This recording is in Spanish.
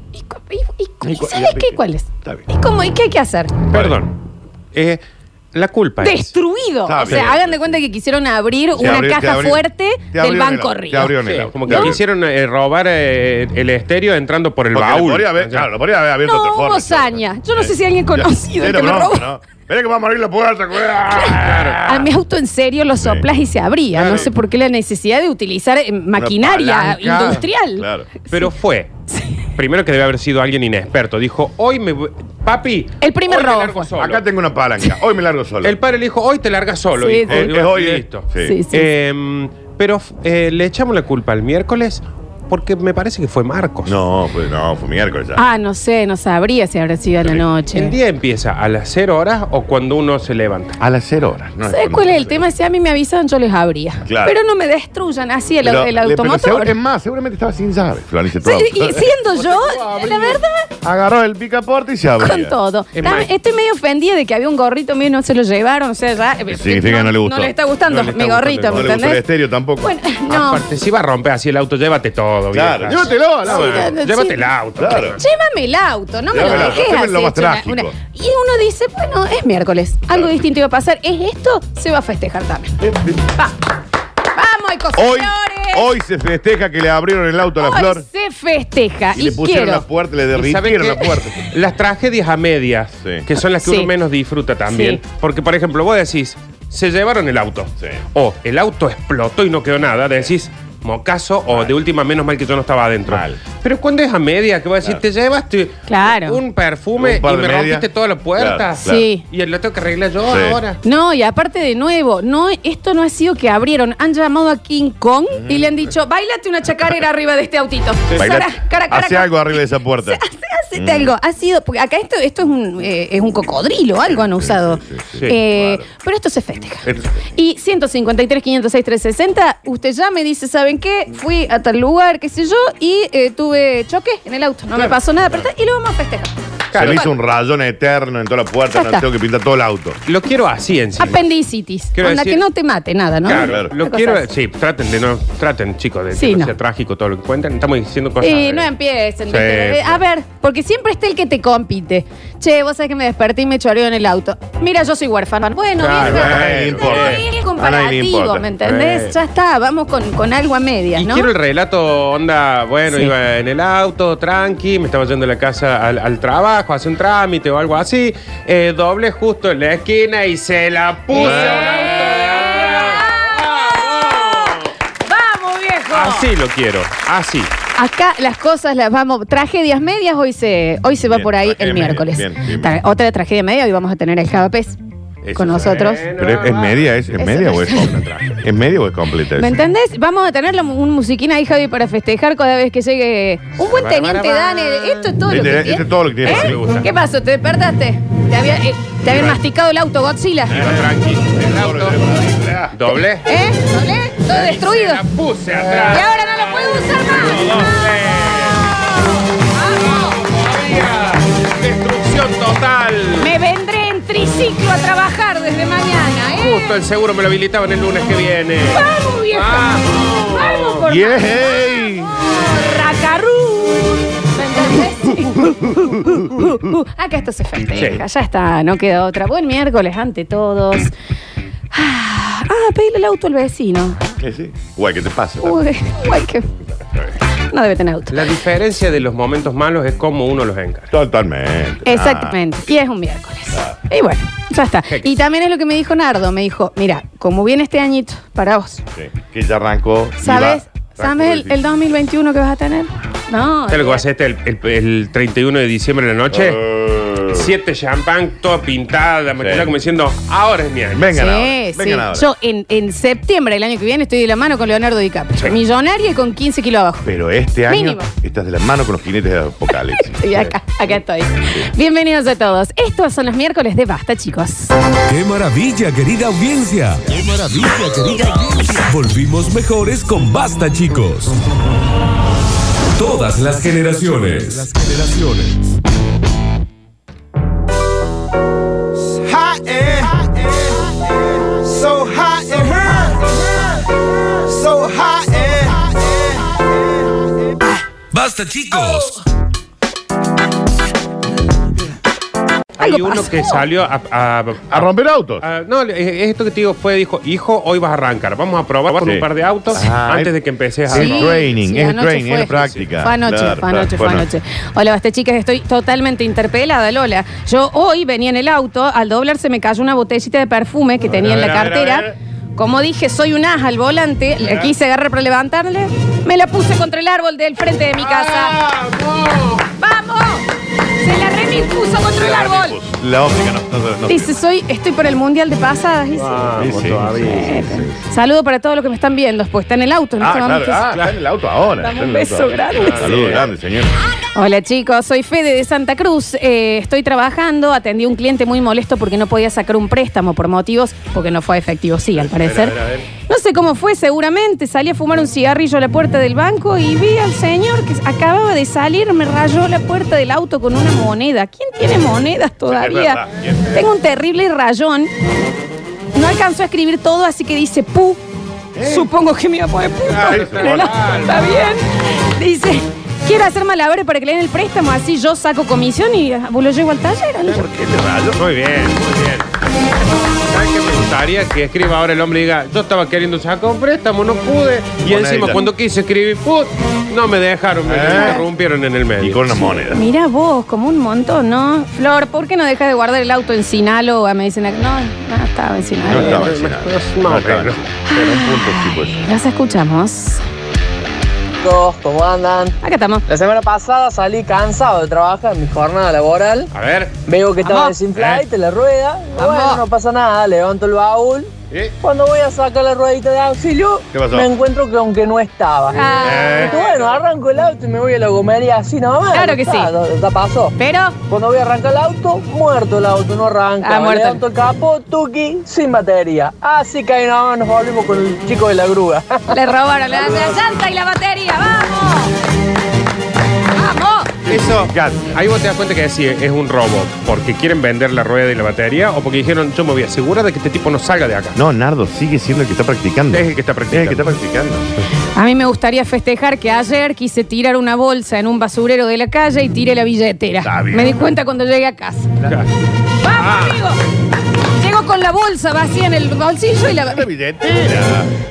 ¿y, cu- y- y- ¿Y y cu- sabes y- qué? ¿Cuál es? Está bien. ¿Y cómo? ¿Y qué hay que hacer? Perdón. Eh, la culpa es. Destruido. Está o sea, bien. hagan de cuenta que quisieron abrir Te una abrió- te caja abrió- fuerte te del abrieron el Banco auto, Río. Te abrieron Sí, el auto. como que ¿No? quisieron eh, robar eh, el estéreo entrando por el Porque baúl. lo podría haber- O sea, claro, lo podría haber abierto No, otra hubo forma. saña. Yo no sé si alguien Ya. conocido Era que me bronca, robó. Ah, ¿no? Mirá que vamos a abrir la puerta. A mi auto en serio lo soplas y se abría. Claro. No sé por qué la necesidad de utilizar eh, maquinaria palanca. industrial. Claro. Pero fue. Primero que debe haber sido alguien inexperto. Dijo, hoy me. voy- Papi. El primer hoy me robo largo fue. solo. Acá tengo una palanca. Hoy me largo solo. El padre le dijo, hoy te largas solo. Sí, hijo. sí. Digo, Es hoy, eh. Listo. Sí. Sí, sí. Eh, pero f- eh, le echamos la culpa al miércoles porque me parece que fue Marcos. No, fue, no, fue miércoles ya. Ah, no sé, no sabría si habrá sido a la Sí. noche. El día empieza a las 0 horas o cuando uno se levanta. A las cero horas. No ¿Sabes cuál es el tema? Si a mí me avisan, yo les abría. Claro. Pero no me destruyan así el, Pero- el le- pero automotor. seguro- es más, seguramente estaba sin llave. Florencia Sí, Trump. y siendo yo, la verdad, Agarró el picaporte y se abrió. con todo. Es Dame- más. Estoy medio ofendida de que había un gorrito mío y no se lo llevaron. O sea, ya. eh, Significa que no le gustó. No le está gustando No le está mi gustando gorrito, el No ¿me le gustó el entendés? estéreo tampoco. Bueno, no. Aparte, si va a romper así el auto, llévate todo. claro, vieja. llévatelo. la Ah, bueno, verdad. Sí, llévate sí. el auto. Claro. Llévame el auto, no me Llévame el lo auto, dejes llévame así. lo más hecho una- trágico. una- Y uno dice, bueno, es miércoles, algo distinto iba a pasar. ¿Es esto? Se va a festejar también. Va. Vamos, Hoy, cocinadores. hoy se festeja que le abrieron el auto a la Hoy flor. se festeja. Y Y, le pusieron quiero. la puerta, le Y saben derritieron que la puerta. Las tragedias a medias, Sí. que son las que Sí. uno menos disfruta también. Sí. Porque, por ejemplo, vos decís, se llevaron el auto. Sí. O el auto explotó y no quedó nada. Decís, mocaso, o de última, menos mal que yo no estaba adentro. Mal. Pero cuando es a media, que vos decís, Claro. te llevaste Claro. un perfume Un par y de me medias. rompiste toda la puerta. Claro, claro. Sí. Y lo tengo que arreglar yo Sí. ahora. No, y aparte de nuevo, no, esto no ha sido que abrieron. Han llamado a King Kong y Mm. le han dicho, bailate una chacarera arriba de este autito. Bailá- Sara, cara, cara, Hace cara. algo arriba de esa puerta. Mm. Hacete algo. Ha sido. Porque acá esto, esto es un, eh, es un cocodrilo, algo han usado. sí, sí, sí, Eh, claro. Pero esto se festeja. Esto se festeja. Y 153, 506, 360, usted ya me dice, ¿saben qué? Fui a tal lugar, qué sé yo, y eh, tuve choque en el auto. No me pasó nada, pero está- y lo vamos a festejar. Se le Bueno, hizo un rayón eterno en toda la puerta. Ya No está. tengo que pintar todo el auto. Lo quiero así en sí. Apendicitis. Quiero Onda decir- que no te mate nada, ¿no? Claro, Claro. lo Una cosa quiero. así. Sí, traten de no. Traten, chicos, de Sí, que no, no. sea trágico todo lo que cuentan. Estamos diciendo cosas. Y eh, no empiecen. Sí, ¿viste? Eh, a ver, porque siempre está el que te compite. Che, vos sabés que me desperté y me choreo en el auto. Mira, yo soy huérfano. Bueno, Claro, vieja, a nadie le pero importa. es el A nadie le comparativo, importa. ¿me entendés? Eh. Ya está, vamos con, con algo a medias, Y ¿no? quiero el relato, onda, bueno, Sí. iba en el auto, tranqui, me estaba yendo a la casa al, al trabajo, hace un trámite o algo así, eh, doble justo en la esquina y se la puse a un auto de atrás. ¡Vamos! ¡Vamos, viejo! Así lo quiero, así. Acá las cosas las vamos. Tragedias medias, hoy se, hoy se va Bien, por ahí tragedia el media, miércoles. bien, bien. Ta- Otra tragedia media, hoy vamos a tener el Javapés Eso con sí. nosotros. Bueno, Pero es, es media, es, es Eso media no o es sé. completa. ¿Es media o es completa? eso? ¿Me entendés? Vamos a tener la mu- un musiquín ahí, Javi, para festejar cada vez que llegue un buen Bara, teniente bara, Dan. bara. eh, Esto es todo lo Este- que este tiene. es todo lo que tiene, ¿Eh? sí, me gusta. ¿Qué pasó? ¿Te despertaste? Te, había- eh, te habían masticado el auto, Godzilla. Iba tranqui, en el auto, doble. ¿Eh? ¿Olé? Todo destruido. Se la puse Y atrás. ahora no lo puedo usar más. ¡Vamos! Había Destrucción total. Me vendré en triciclo a trabajar desde mañana, ¿eh? Justo el seguro me lo habilitaban el lunes que viene. ¡Vamos, viejo! Vamos. ¡Vamos, por más! ¡Yey! Racarún. ¿Me entendés? Uh, uh, Acá esto se festeja, ya está, no queda otra. Buen miércoles ante todos. Ah, ah, pedile el auto al vecino. ¿Qué sí? Guay, ¿qué te pasa? Uy, guay que no debe tener auto. La diferencia de los momentos malos es cómo uno los encara. Totalmente. Ah, Exactamente, y es un miércoles. Y bueno, ya está. Y también es lo que me dijo Nardo, me dijo, mira, como viene este añito para vos, Ah, sí. Que ya arrancó. y ¿sabes? va. ¿Sabes el, el 2021 que vas a tener? No. ¿Sabes lo que va a hacer este el, el- el 31 de diciembre de la noche? Eh, siete champán, todo pintada, la mochila como diciendo, ahora es mi año. Vengan ahora. Sí, sí. Vengan ahora. Yo en, en septiembre del año que viene estoy de la mano con Leonardo DiCaprio. Millonaria y con 15 kilos abajo. Pero este año Mínimo. estás de la mano con los jinetes de Apocalipsis. Y acá, acá estoy. Bienvenidos a todos. Estos son los miércoles de Basta, chicos. ¡Qué maravilla, querida audiencia! ¡Qué maravilla, querida audiencia! Volvimos mejores con Basta, chicos. Todas las generaciones. Las generaciones. hot air. So hot in here. So hot air. ¡Basta, chicos! Hay Algo uno pasó. que salió a, a- A romper autos. a- no, eh, esto que te digo fue, dijo, hijo, hoy vas a arrancar, vamos a probar con Sí. un par de autos Ah, antes es- de que empeces a Sí. armar. training, es anoche training, es práctica. Fue anoche, Claro, fue anoche, claro, fue fue anoche. Hola, basta chicas, estoy totalmente interpelada, Lola. Yo hoy venía en el auto, al doblar se me cayó una botellita de perfume que tenía en ver, la a ver, a cartera. Como dije, soy un as al volante, la quise agarrar para levantarle, me la puse contra el árbol del frente de mi casa. ¡Vamos! ¡Vamos! Se la remil puso contra el árbol. La óptica no. no, Ah, no. Dice, soy, estoy por el mundial de pasadas. dice. Ah. Sí, sí, Vamos todavía. sí, sí, sí. Saludo para todos los que me están viendo, pues están en el auto en Ah, este claro, momento. ah, está en el auto ahora. Dame está un en el auto beso ahora. grande. Saludos grandes, señor. Hola chicos, soy Fede de Santa Cruz. Eh, estoy trabajando, atendí a un cliente muy molesto porque no podía sacar un préstamo por motivos, porque no fue efectivo, sí, al parecer. a ver, a ver. No sé cómo fue, seguramente salí a fumar un cigarrillo a la puerta del banco y vi al señor que acababa de salir, me rayó la puerta del auto con una moneda. ¿Quién tiene monedas es todavía? verdad, ¿quién? Tengo un terrible rayón. No alcanzó a escribir todo, así que dice pu. ¿Eh? Supongo que me iba a poner punto. Ay, Pero no, bueno. está bien. Dice, quiero hacer malabares para que le den el préstamo, así yo saco comisión y ah, vos lo llevo al taller. Ale. ¿Por qué te rayó? Muy bien, muy bien. ¿Saben qué me gustaría? Que escriba ahora el hombre y diga, yo estaba queriendo sacar un préstamo, no pude. Y Monedita. encima cuando quise escribir, put, no me dejaron, me Eh. interrumpieron en el Y medio. con una moneda. Mira vos, como un montón, ¿no? Flor, ¿por qué no dejas de guardar el auto en Sinaloa? Me dicen, acá. no, no estaba en No Sinaloa. estaba vacunado. No estaba vacunado. Pero un punto, tipo eso. Las escuchamos. chicos, ¿cómo andan? Acá estamos. La semana pasada salí cansado de trabajar en mi jornada laboral. A ver. Veo que estaba Vamos. desinflada y te la rueda. Vamos. Bueno, no pasa nada, levanto el baúl. Eh, Cuando voy a sacar la ruedita de auxilio, ¿Qué pasó? me encuentro con que no estaba. Ah, Eh. Y bueno, arranco el auto y me voy a la gomería así nomás. Claro que Ya sí. está, Ya pasó. pero, Cuando voy a arrancar el auto, muerto el auto, no arranca. Ah, muerto. Levanto el capó, tuki, sin batería. Así que ahí nomás nos volvimos con el chico de la grúa. le robaron la, la llanta y la batería. ¡Vamos! ¡Vamos! Eso. Gas. Ahí vos te das cuenta que sí, es un robo. Porque quieren vender la rueda y la batería o porque dijeron, yo me voy a asegurar de que este tipo no salga de acá. No, Nardo sigue siendo el que está practicando. Es el que está practicando. Es el que está practicando. A mí me gustaría festejar que ayer quise tirar una bolsa en un basurero de la calle y tiré la billetera. Está bien. Me di cuenta cuando llegué a casa. Claro. ¡Vamos, Ah. amigo! Llego con la bolsa vacía en el bolsillo y la. Una billetera.